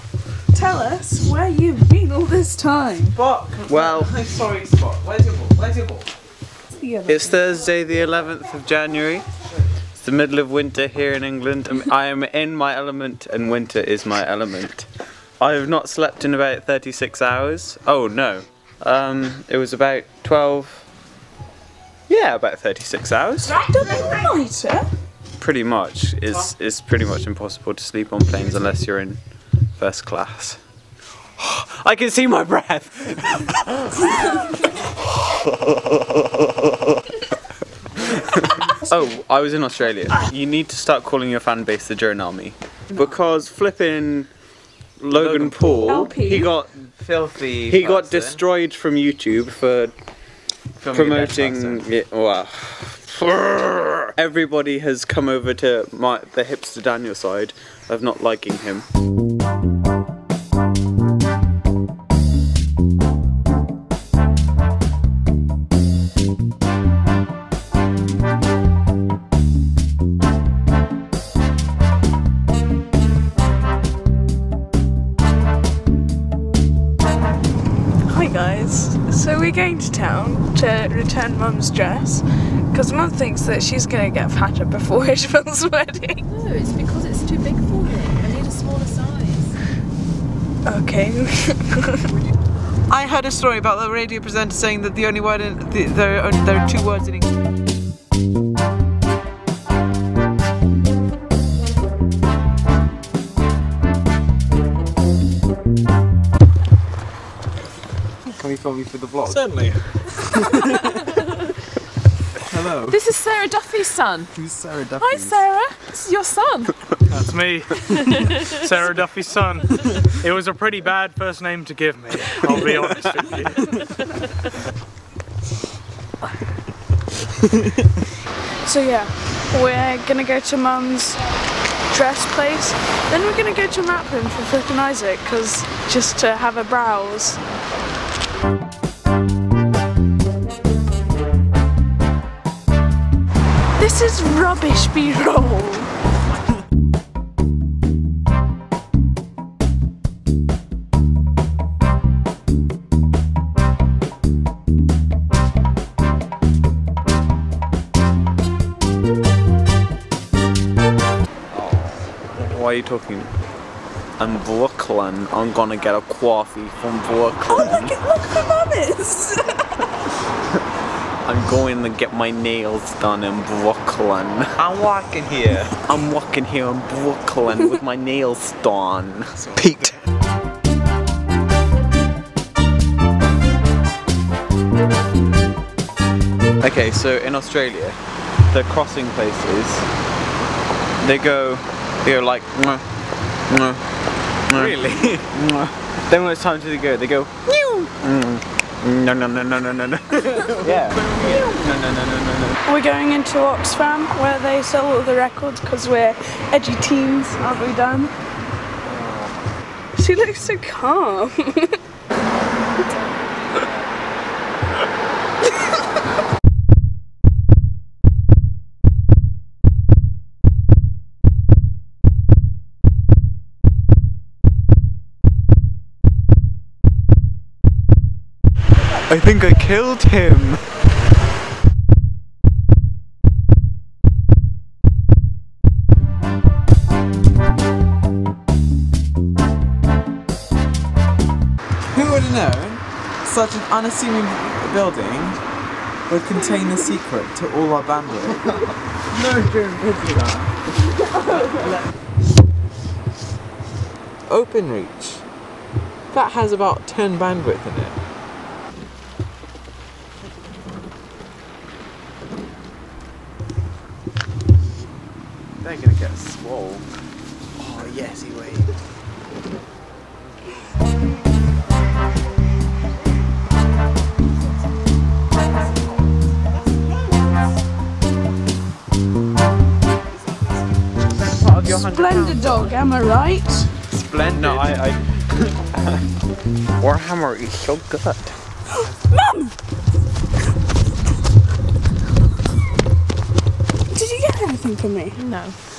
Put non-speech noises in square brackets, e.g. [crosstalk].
Tell us where you've been all this time. Spot. Well- [laughs] sorry, Spot. Where's your ball? Where's your ball? The It's Thursday, the 11th of January. It's the middle of winter here in England. I am in my element, and winter is my element. I have not slept in about 36 hours. Oh no. Um, it was about 12. Yeah, about 36 hours. Right, don't nighter? Pretty much. It's, it's pretty much impossible to sleep on planes unless you're in first class. [gasps] I can see my breath! [laughs] Oh, I was in Australia. You need to start calling your fan base the Drone Army. Because flipping Logan, Logan Paul, LP. he got Filthy. he got destroyed from YouTube for Filming promoting person. Eh? it. Wow. Everybody has come over to my the hipster Daniel side of not liking him. Guys. So we're going to town to return Mum's dress because Mum thinks that she's going to get fatter before [laughs] Ishmael's wedding. No, it's because it's too big for me. I need a smaller size. Okay. [laughs] I heard a story about the radio presenter saying that the only word in the, there are there are two words in English. Can we film you for the vlog? Certainly. [laughs] Hello. This is Sarah Duffy's son. Who's Sarah Duffy? Hi, Sarah. This is your son. That's me. [laughs] Sarah Duffy's son. It was a pretty bad first name to give me, I'll be honest with you. [laughs] so yeah, we're going to go to Mum's dress place. Then we're going to go to Maplin for flipping Isaac because just to have a browse. This is rubbish B-roll. Why are you talking? I'm Brooklyn. I'm gonna get a coffee from Brooklyn. Oh, look at look who Mum is. I'm going to get my nails done in Brooklyn. I'm walking here. I'm walking here in Brooklyn with my [laughs] nails done. Pete. Okay, so in Australia, the crossing places, they go, they go like, mwah, mwah, mwah, Really? [laughs] Then when it's time to go, they go, Mm. no, no, no, no, no, no, no. [laughs] yeah. No, no, no, no, no, no. We're going into Oxfam where they sell all the records because we're edgy teens, aren't we, Dan? She looks so calm. [laughs] I think I killed him. Who would have known such an unassuming building would contain the secret to all our bandwidth? [laughs] no, doing that. OpenReach. That has about 10 bandwidth in it. They're gonna get swole. Oh yes, he waved. Part of your hundred Splendid dog, am I right? Splendid. No, I. I [laughs] Warhammer is so good. [gasps] Mum! Did you get anything for me? No.